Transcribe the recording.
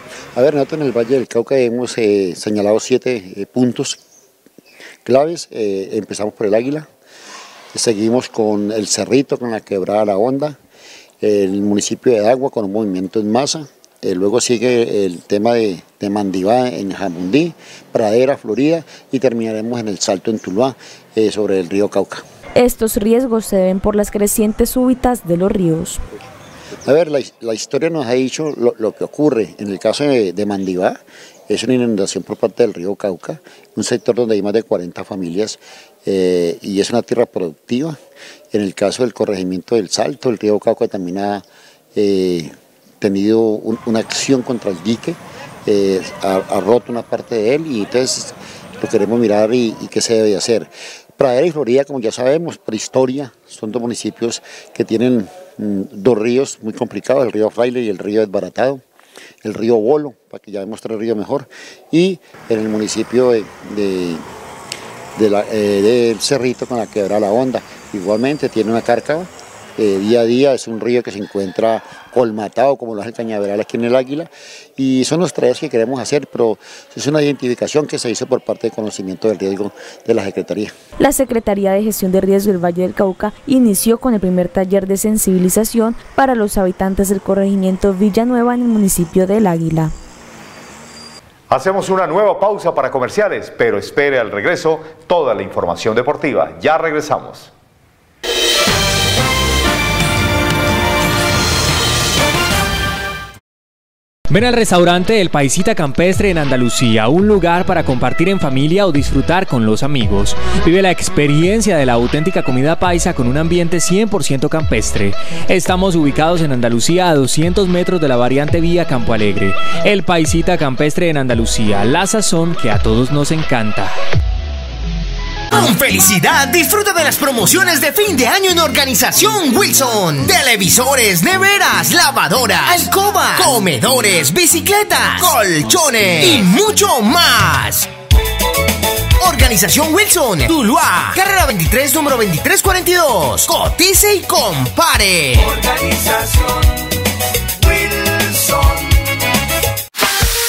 A ver, nosotros en el Valle del Cauca hemos eh, señalado siete eh, puntos claves. Eh, empezamos por el Águila, seguimos con el Cerrito, con la quebrada La Honda, el municipio de Agua con un movimiento en masa, eh, luego sigue el tema de, de, Mandibá en Jamundí, Pradera, Florida y terminaremos en el Salto en Tuluá eh, sobre el río Cauca. Estos riesgos se ven por las crecientes súbitas de los ríos. A ver, la, la historia nos ha dicho lo, lo, que ocurre. En el caso de, de Mandibá, es una inundación por parte del río Cauca, un sector donde hay más de 40 familias eh, y es una tierra productiva. En el caso del corregimiento del Salto, el río Cauca también ha eh, tenido un, una acción contra el dique, eh, ha, roto una parte de él y entonces lo queremos mirar y, y qué se debe hacer. Pradera y Florida, como ya sabemos, por historia, son dos municipios que tienen mm, dos ríos muy complicados, el río Fraile y el río Desbaratado el río Bolo, para que ya vemos el río mejor, y en el municipio de, de, eh, del Cerrito con la quebrada La Honda. Igualmente tiene una cárcava, eh, día a día es un río que se encuentra colmatado como lo hace el cañaveral aquí en el Águila y son los tres que queremos hacer, pero es una identificación que se hizo por parte del conocimiento del riesgo de la Secretaría. La Secretaría de Gestión de Riesgo del Valle del Cauca inició con el primer taller de sensibilización para los habitantes del corregimiento Villanueva en el municipio del Águila. Hacemos una nueva pausa para comerciales, pero espere al regreso toda la información deportiva. Ya regresamos. Ven al restaurante El Paisita Campestre en Andalucía, un lugar para compartir en familia o disfrutar con los amigos. Vive la experiencia de la auténtica comida paisa con un ambiente 100% campestre. Estamos ubicados en Andalucía a 200 metros de la variante vía Campo Alegre. El Paisita Campestre en Andalucía, la sazón que a todos nos encanta. Con felicidad disfruta de las promociones de fin de año en Organización Wilson. Televisores, neveras, lavadora, alcoba, comedores, bicicletas, colchones y mucho más. Organización Wilson, Tuluá, carrera 23, número 2342. Cotice y compare. Organización Wilson.